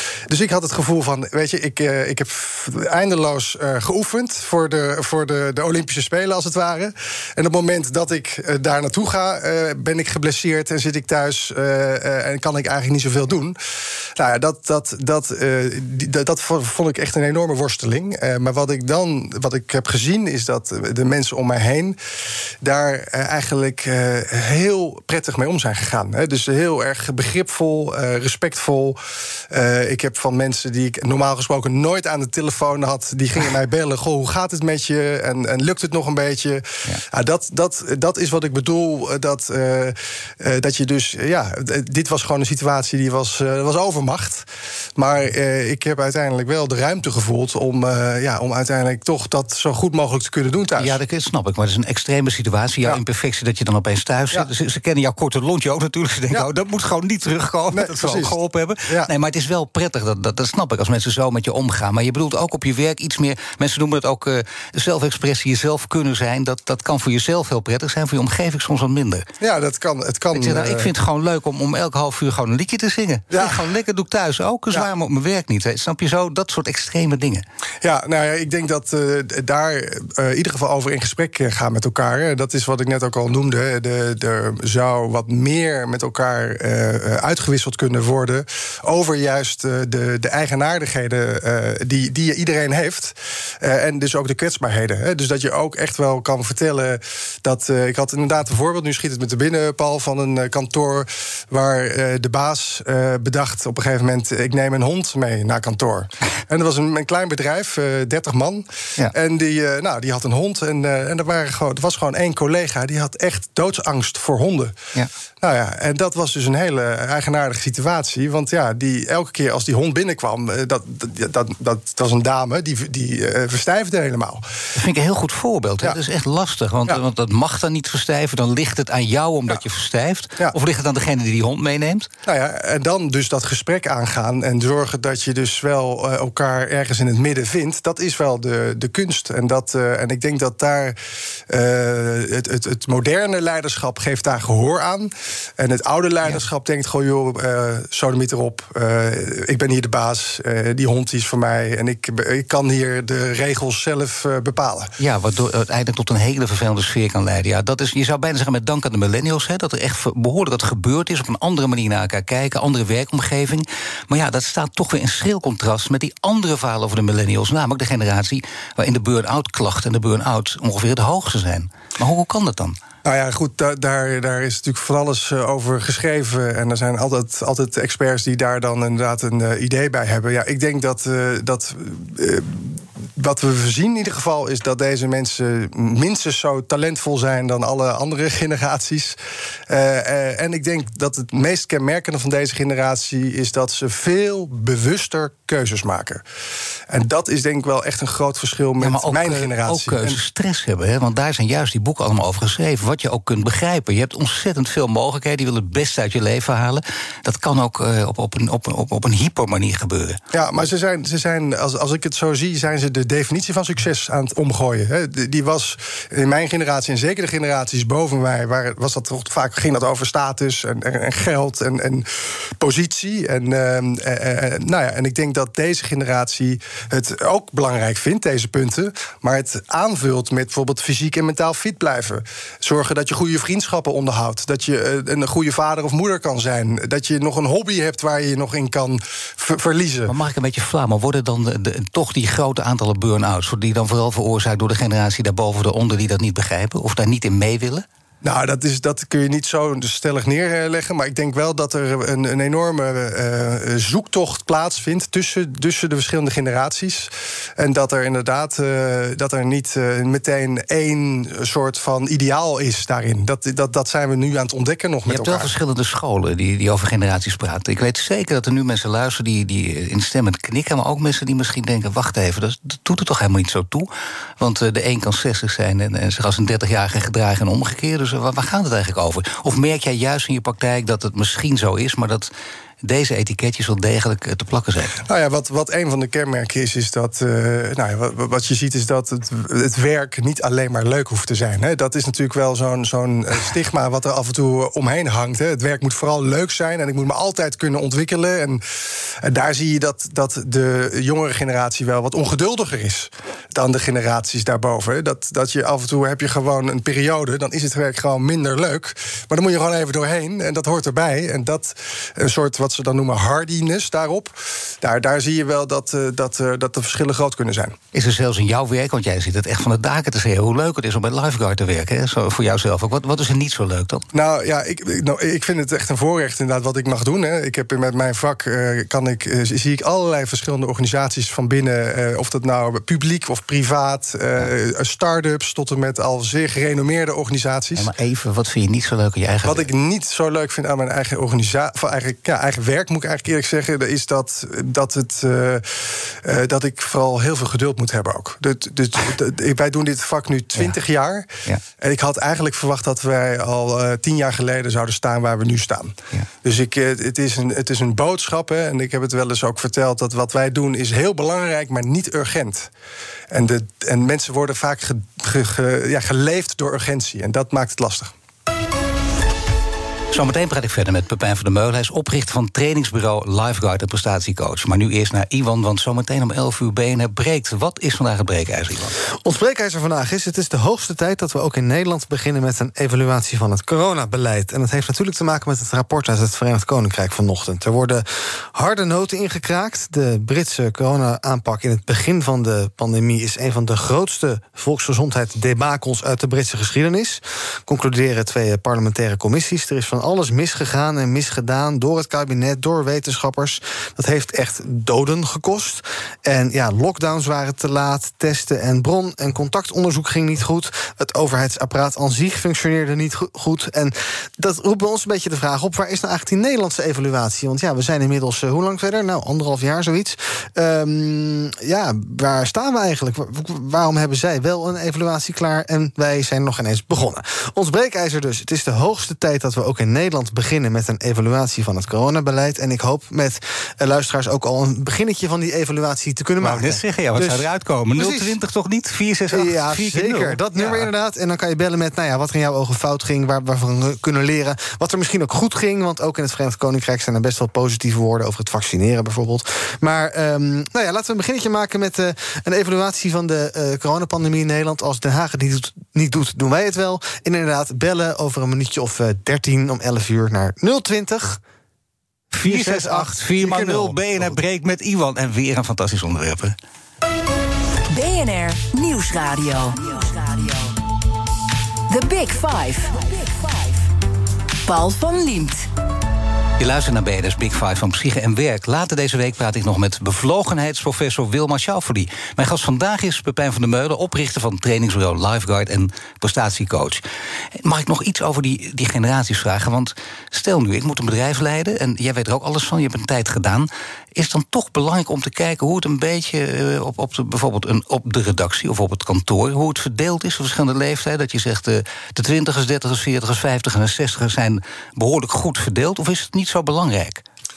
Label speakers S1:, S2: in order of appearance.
S1: Dus ik had het gevoel van, weet je, ik, eh, ik heb eindeloos eh, geoefend voor, de, voor de, de Olympische Spelen als het ware. En op het moment dat ik eh, daar naartoe ga, ben ik geblesseerd en zit ik thuis en kan ik eigenlijk niet zoveel doen. Nou ja, dat, dat, dat, dat, vond ik echt een enorme worsteling. Maar wat ik dan, wat ik heb gezien, is dat de mensen om mij heen daar eigenlijk heel prettig mee om zijn gegaan. Dus heel erg begripvol, eh, respectvol. Eh, ik heb van mensen die ik normaal gesproken nooit aan de telefoon had, die gingen mij bellen. Goh, hoe gaat het met je? En, en lukt het nog een beetje? Ja. dat, dat, dat is wat ik bedoel. eh, Dat, dat je dus, ja, dit was gewoon een situatie die was, was overmacht. Maar ik heb uiteindelijk wel de ruimte gevoeld om, ja, om uiteindelijk toch dat zo goed mogelijk te kunnen doen thuis.
S2: Ja, dat snap ik. Maar het is een extreme situatie. Jouw imperfectie dat je dan opeens thuis zit. Ze, ze kennen jouw korte lontje ook natuurlijk. Ze denken, oh, dat moet gewoon niet terugkomen. dat zou ook geholpen hebben. Nee, maar het is wel prettig. Dat, dat, dat snap ik. Als mensen zo met je omgaan. Maar je bedoelt ook op je werk iets meer... Mensen noemen het ook eh, zelfexpressie, jezelf kunnen zijn. Dat, dat kan voor jezelf heel prettig zijn. Voor je omgeving soms wat minder.
S1: Ja, dat kan. Het kan
S2: Ik, zeg, nou,
S1: eh,
S2: ik vind het gewoon leuk om, om elk half uur gewoon een liedje te zingen. Ja. Gewoon lekker doe ik thuis ook. Zwaar, maar op mijn werk niet. Hè. Snap je zo? Dat soort extreme dingen.
S1: Ja, nou ja, ik denk dat eh, daar eh, in ieder geval over in gesprek eh, gaan met elkaar. Dat is wat ik net ook al noemde. De, er zou wat meer met elkaar eh, eh, uitgewisseld kunnen worden. over juist eh, de, de eigenaardigheden die, die iedereen heeft. En dus ook de kwetsbaarheden. Hè. Dus dat je ook echt wel kan vertellen dat. ik had inderdaad een voorbeeld, nu schiet het me te binnen, Paul, van een kantoor. waar de baas bedacht op een gegeven moment: ik neem een hond mee naar kantoor. En dat was een, een klein bedrijf, eh 30 man. En die, nou, die had een hond. En, en er, waren gewoon, er was gewoon één collega die had echt doodsangst voor honden.
S2: Ja.
S1: Nou ja, en dat was dus een hele eigenaardige situatie. Want ja, die, elke keer als die hond binnenkwam, eh, dat, dat, dat, dat was een dame, die, die eh, verstijfde helemaal.
S2: Dat vind ik een heel goed voorbeeld. hè. Dat is echt lastig, want, want dat mag dan niet verstijven. Dan ligt het aan jou omdat je verstijft. Of ligt het aan degene die die hond meeneemt?
S1: Nou ja, en dan dus dat gesprek aangaan en zorgen dat je dus wel eh, elkaar ergens in het midden vindt. Dat is wel de, de kunst. En, dat, en ik denk dat daar het, het, het moderne leiderschap geeft daar gehoor aan. En het het oude leiderschap denkt: goh, joh, uh, sodemiet erop. Uh, ik ben hier de baas. Uh, die hond is voor mij. En ik, ik kan hier de regels zelf bepalen.
S2: Ja, wat uiteindelijk tot een hele vervelende sfeer kan leiden. Ja, dat is, je zou bijna zeggen met dank aan de millennials. Hè, dat er echt behoorlijk wat gebeurd is. Op een andere manier naar elkaar kijken. Andere werkomgeving. Maar ja, dat staat toch weer in schril contrast met die andere verhalen over de millennials. Namelijk de generatie waarin de burn-out klachten en de burn-out ongeveer het hoogste zijn. Maar hoe kan dat dan?
S1: Nou ja, goed, daar, daar is natuurlijk van alles eh, over geschreven. En er zijn altijd, altijd experts die daar dan inderdaad een uh, idee bij hebben. Ja, ik denk dat, uh, dat wat we zien in ieder geval is dat deze mensen minstens zo talentvol zijn dan alle andere generaties. en ik denk dat het meest kenmerkende van deze generatie is dat ze veel bewuster keuzes maken. En dat is denk ik wel echt een groot verschil met
S2: ja, ook,
S1: mijn generatie.
S2: Ook keuzestress hebben, hè? want daar zijn juist die boeken allemaal over geschreven wat je ook kunt begrijpen. Je hebt ontzettend veel mogelijkheden. Je wil het beste uit je leven halen. Dat kan ook op, op, een, op, op, op een hypermanier gebeuren.
S1: Ja, maar ze zijn, ze zijn als, als ik het zo zie, zijn ze de definitie van succes aan het omgooien. Hè. Die was in mijn generatie en zeker de generaties boven mij, waar was dat toch vaak ging dat over status en, en, geld en, en positie. En, uh, nou ja, en ik denk dat deze generatie het ook belangrijk vindt, deze punten, maar het aanvult met bijvoorbeeld fysiek en mentaal fit blijven. Zorg zorgen dat je goede vriendschappen onderhoudt. Dat je een goede vader of moeder kan zijn. Dat je nog een hobby hebt waar je je nog in kan verliezen.
S2: Maar mag ik een beetje flauw, maar worden dan de, toch die grote burn-outs... die dan vooral veroorzaakt door de generatie daarboven of daaronder... die dat niet begrijpen of daar niet in mee willen?
S1: Nou, dat, is, dat kun je niet zo stellig neerleggen. Maar ik denk wel dat er een, een enorme uh, zoektocht plaatsvindt tussen, tussen de verschillende generaties. En dat er inderdaad uh, dat er niet uh, meteen één soort van ideaal is daarin. Dat, dat, dat zijn we nu aan het ontdekken nog met
S2: elkaar. Je hebt wel verschillende scholen die, die over generaties praten. Ik weet zeker dat er nu mensen luisteren die, die instemmend knikken. Maar ook mensen die misschien denken: wacht even, dat, dat doet er toch helemaal niet zo toe. Want de een kan 60 zijn en, en zich als een 30-jarige gedragen en omgekeerd. Dus waar, waar gaat het eigenlijk over? Of merk jij juist in je praktijk dat het misschien zo is, maar dat deze etiketjes wel degelijk eh, te plakken zijn.
S1: Nou ja, wat, wat een van de kenmerken is, is dat. Uh, nou ja, wat, wat, je ziet is dat het, het werk niet alleen maar leuk hoeft te zijn. Hè. Dat is natuurlijk wel zo'n zo'n eh, stigma wat er af en toe omheen hangt. Hè. Het werk moet vooral leuk zijn en ik moet me altijd kunnen ontwikkelen. En, en daar zie je dat, dat de jongere generatie wel wat ongeduldiger is dan de generaties daarboven. Dat, dat je af en toe heb je gewoon een periode, dan is het werk gewoon minder leuk. Maar dan moet je gewoon even doorheen en dat hoort erbij. En dat een soort wat ze dan noemen hardiness daarop. Daar, daar zie je wel dat, uh, dat, uh, dat de verschillen groot kunnen zijn.
S2: Is er zelfs in jouw werk, want jij zit het echt van de daken te zeggen... hoe leuk het is om bij Lifeguard te werken, hè? Zo, voor jouzelf ook. Wat, wat is er niet zo leuk dan?
S1: Nou ja, ik, nou, ik vind het echt een voorrecht inderdaad wat ik mag doen. Hè. Ik heb met mijn vak, uh, kan ik, zie ik allerlei verschillende organisaties van binnen... of dat nou publiek of privaat, start-ups... tot en met al zeer gerenommeerde organisaties.
S2: Ja, maar even, wat vind je niet zo leuk aan je eigen
S1: Wat ik niet zo leuk vind aan mijn eigen organisatie... eigenlijk ja, eigen werk, moet ik eigenlijk eerlijk zeggen, is dat, dat, het, uh, uh, dat ik vooral heel veel geduld moet hebben ook. Dus, dus, wij doen dit vak nu twintig ja. jaar. Ja. En ik had eigenlijk verwacht dat wij al uh, tien jaar geleden zouden staan waar we nu staan. Ja. Dus ik, het, is een, het is een boodschap. Hè, en ik heb het wel eens ook verteld dat wat wij doen is heel belangrijk, maar niet urgent. En, de, en mensen worden vaak ge, ge, ge, ja, geleefd door urgentie. En dat maakt het lastig.
S2: Zometeen praat ik verder met Pepijn van der Meulen. Hij is oprichter van trainingsbureau Lifeguard en prestatiecoach. Maar nu eerst naar Iwan, want zometeen om 11 uur BNR breekt. Wat is vandaag het breekijzer, Iwan?
S3: Ons breekijzer vandaag is... het is de hoogste tijd dat we ook in Nederland beginnen... met een evaluatie van het coronabeleid. En dat heeft natuurlijk te maken met het rapport uit het Verenigd Koninkrijk vanochtend. Er worden harde noten ingekraakt. De Britse corona-aanpak in het begin van de pandemie... is een van de grootste volksgezondheidsdebakels uit de Britse geschiedenis. Concluderen twee parlementaire commissies. Er is van alles misgegaan en misgedaan door het kabinet, door wetenschappers. Dat heeft echt doden gekost. En ja, lockdowns waren te laat, testen en bron- en contactonderzoek ging niet goed. Het overheidsapparaat aan zich functioneerde niet goed. En dat roept bij ons een beetje de vraag op: waar is nou eigenlijk die Nederlandse evaluatie? Want ja, we zijn inmiddels uh, hoe lang verder? Nou, anderhalf jaar zoiets. Um, ja, waar staan we eigenlijk? Waarom hebben zij wel een evaluatie klaar en wij zijn nog ineens begonnen? Ons breekijzer dus. Het is de hoogste tijd dat we ook in in Nederland beginnen met een evaluatie van het coronabeleid. En ik hoop met eh, luisteraars ook al een beginnetje van die evaluatie te kunnen maken.
S2: zeggen, ja, wat
S3: Dus-
S2: zou eruit komen?
S3: Precies.
S2: 020 toch niet? 468
S3: Ja,
S2: 4 keer
S3: zeker.
S2: 0.
S3: Dat nummer
S2: Ja.
S3: inderdaad. En dan kan je bellen met nou ja, wat er in jouw ogen fout ging, waar, waarvan we kunnen leren. Wat er misschien ook goed ging. Want ook in het Verenigd Koninkrijk zijn er best wel positieve woorden over het vaccineren bijvoorbeeld. Maar ehm, nou ja, laten we een beginnetje maken met eh, een evaluatie van de eh, coronapandemie in Nederland. Als Den Haag het niet doet, niet doet, doen wij het wel. En inderdaad, bellen over een minuutje of 13 om 11 uur naar 020
S2: 468 4 0 BNR breekt met Iwan. En weer een fantastisch onderwerp. hè?
S4: BNR Nieuwsradio. The Big Five. Paul van Liemt.
S2: Je luistert naar BNS Big Five van Psyche en Werk. Later deze week praat ik nog met bevlogenheidsprofessor Wilma Schauffeli. Mijn gast vandaag is Pepijn van der Meulen, oprichter van trainingsbureau Lifeguard en prestatiecoach. Mag ik nog iets over die, die generaties vragen? Want stel nu, ik moet een bedrijf leiden en jij weet er ook alles van, je hebt een tijd gedaan. Is dan toch belangrijk om te kijken hoe het een beetje eh, op, op de, bijvoorbeeld een, op de redactie of op het kantoor, hoe het verdeeld is op verschillende leeftijden? Dat je zegt eh, de twintigers, dertigers, veertigers, vijftigers en zestigers zijn behoorlijk goed verdeeld, of is het niet zo belangrijk?